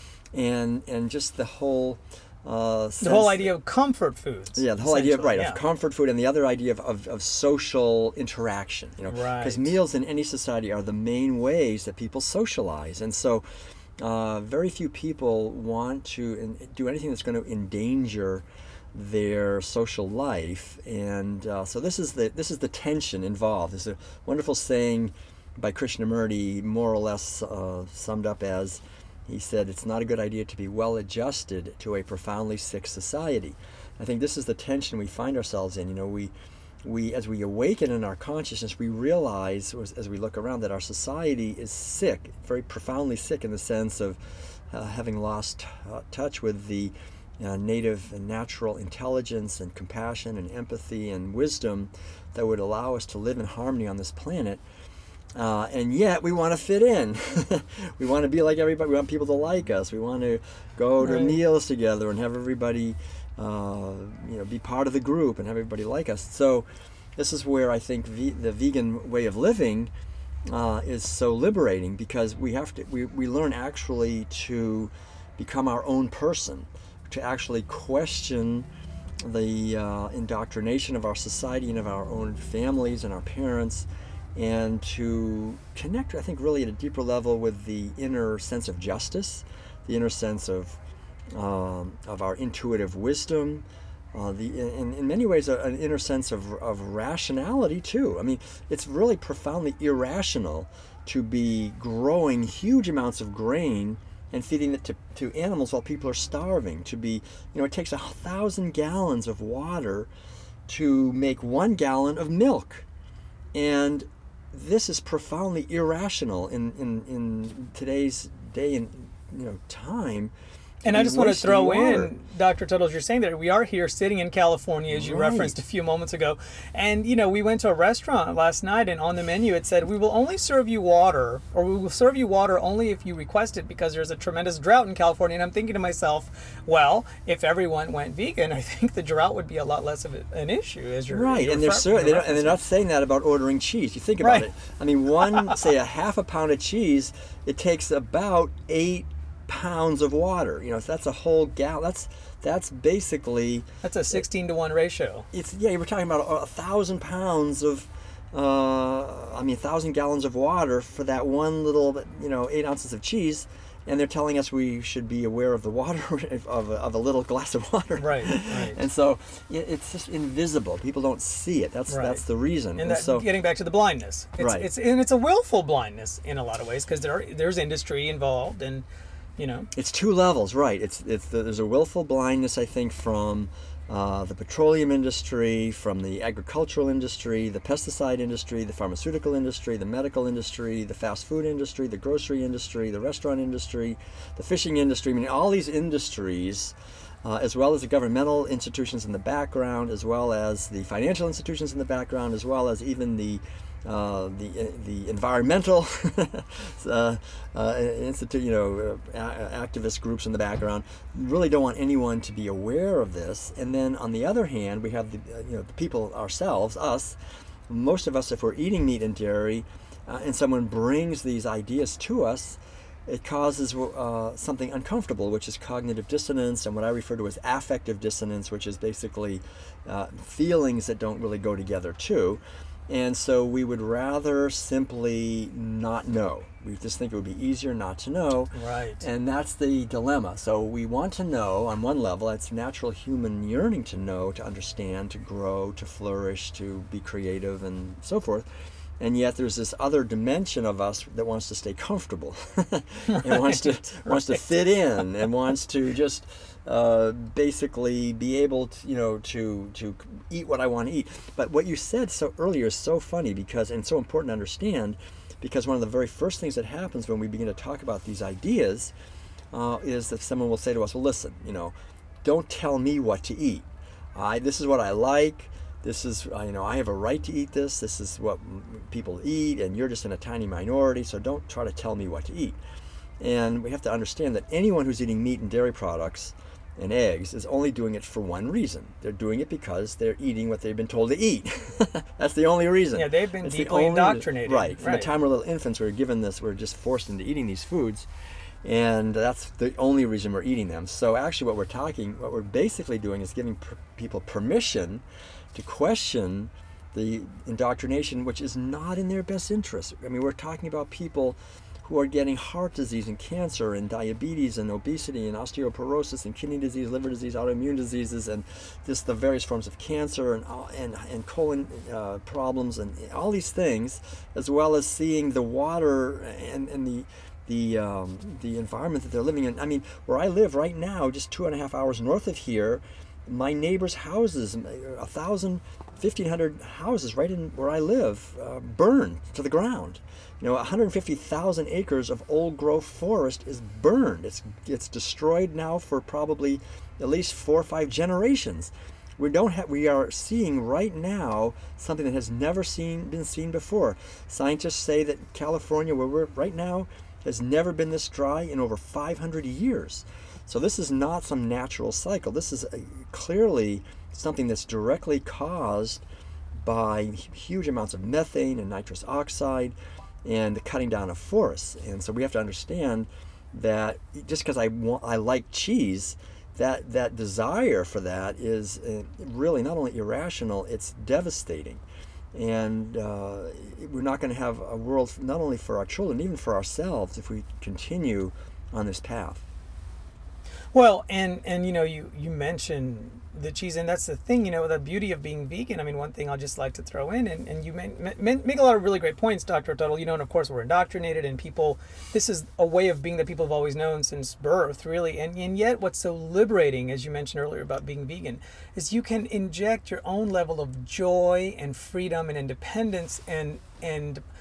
and and just the whole uh, the whole idea of comfort foods. Yeah, the whole idea of right yeah. of comfort food and the other idea of, of, of social interaction. You know, because right. meals in any society are the main ways that people socialize, and so uh, very few people want to do anything that's going to endanger their social life, and uh, so this is the this is the tension involved. There's a wonderful saying by Krishnamurti, more or less uh, summed up as he said, "It's not a good idea to be well adjusted to a profoundly sick society." I think this is the tension we find ourselves in. You know, we we as we awaken in our consciousness, we realize as we look around that our society is sick, very profoundly sick in the sense of uh, having lost uh, touch with the uh, native and natural intelligence and compassion and empathy and wisdom that would allow us to live in harmony on this planet. Uh, and yet we want to fit in. we want to be like everybody. We want people to like us. We want to go to Right. meals together and have everybody, uh, you know, be part of the group and have everybody like us. So, this is where I think ve- the vegan way of living uh, is so liberating because we have to. We, we learn actually to become our own person, to actually question the uh, indoctrination of our society and of our own families and our parents, and to connect, I think, really at a deeper level with the inner sense of justice, the inner sense of um, of our intuitive wisdom, uh, the in, in many ways an inner sense of, of rationality too. I mean, it's really profoundly irrational to be growing huge amounts of grain and feeding it to, to animals while people are starving. To be, you know, it takes a thousand gallons of water to make one gallon of milk. And this is profoundly irrational in, in, in today's day and you know time. And I just want to throw in, Dr. Tuttles, you're saying that we are here sitting in California, as you Right. referenced a few moments ago. And, you know, we went to a restaurant last night, and on the menu it said, We will only serve you water, or we will serve you water only if you request it because there's a tremendous drought in California. And I'm thinking to myself, well, if everyone went vegan, I think the drought would be a lot less of an issue, as you're Right, you're and they're cer- they don't, and they're not saying that about ordering cheese. You think about Right. it. I mean, one say a half a pound of cheese, it takes about eight pounds of water. You know, so that's a whole gallon. That's that's basically That's a 16 to 1 ratio. it's yeah. We're talking about a, a thousand pounds of. Uh, I mean, a thousand gallons of water for that one little, you know, eight ounces of cheese, and they're telling us we should be aware of the water of a, of a little glass of water. Right, right. And so it's just invisible. People don't see it. That's Right. that's the reason. and And that, so getting back to the blindness it's, Right. it's and it's a willful blindness in a lot of ways because there are, there's industry involved and you know it's two levels, right? It's it's the, there's a willful blindness, I think, from uh, the petroleum industry, from the agricultural industry, the pesticide industry, the pharmaceutical industry, the medical industry, the fast food industry, the grocery industry, the restaurant industry, the fishing industry. I mean, all these industries. Uh, as well as the governmental institutions in the background, as well as the financial institutions in the background, as well as even the uh, the the environmental uh, uh, institute, you know, uh, activist groups in the background really don't want anyone to be aware of this. And then on the other hand, we have the uh, you know the people ourselves, us. Most of us, if we're eating meat and dairy, uh, and someone brings these ideas to us, it causes uh, something uncomfortable, which is cognitive dissonance, and what I refer to as affective dissonance, which is basically uh, feelings that don't really go together, too. And so we would rather simply not know. We just think it would be easier not to know. right And that's the dilemma. So we want to know on one level, it's natural human yearning to know, to understand, to grow, to flourish, to be creative, and so forth. And yet there's this other dimension of us that wants to stay comfortable, and wants to wants to fit in, and wants to just uh, basically be able to, you know, to to eat what I want to eat. But what you said so earlier is so funny because and so important to understand, because one of the very first things that happens when we begin to talk about these ideas uh, is that someone will say to us, "Well, listen, you know, don't tell me what to eat. I this is what I like. This is you know I have a right to eat this. This is what people eat, and you're just in a tiny minority. So don't try to tell me what to eat." And we have to understand that anyone who's eating meat and dairy products and eggs is only doing it for one reason. They're doing it because they're eating what they've been told to eat. That's the only reason. Yeah, they've been the deeply only indoctrinated. Right. From Right. the time we're little infants, we're given this. We're just forced into eating these foods, and that's the only reason we're eating them. So actually, what we're talking, what we're basically doing, is giving per- people permission to question the indoctrination, which is not in their best interest. I mean, we're talking about people who are getting heart disease and cancer and diabetes and obesity and osteoporosis and kidney disease, liver disease, autoimmune diseases, and just the various forms of cancer and and, and colon uh, problems and all these things, as well as seeing the water and, and the the um, the environment that they're living in. I mean, where I live right now, just two and a half hours north of here, my neighbors' houses, a thousand 1,500 houses right in where I live uh, burned to the ground. You know, 150,000 acres of old growth forest is burned. It's it's destroyed now for probably at least four or five generations. We don't have. We are seeing right now something that has never seen been seen before. Scientists say that California, where we're right now, has never been this dry in over 500 years. So this is not some natural cycle. This is a, clearly something that's directly caused by huge amounts of methane and nitrous oxide and the cutting down of forests. And so we have to understand that just because I want, I like cheese, that that desire for that is uh, really not only irrational, it's devastating. And uh, we're not going to have a world not only for our children, even for ourselves, if we continue on this path. Well, and and you know, you you mentioned the cheese, and that's the thing, you know, the beauty of being vegan. I mean, one thing I'll just like to throw in, and, and you make, make a lot of really great points, Dr. Tuttle. You know, and of course, we're indoctrinated, and people, this is a way of being that people have always known since birth, really. And, and yet, what's so liberating, as you mentioned earlier about being vegan, is you can inject your own level of joy and freedom and independence and, and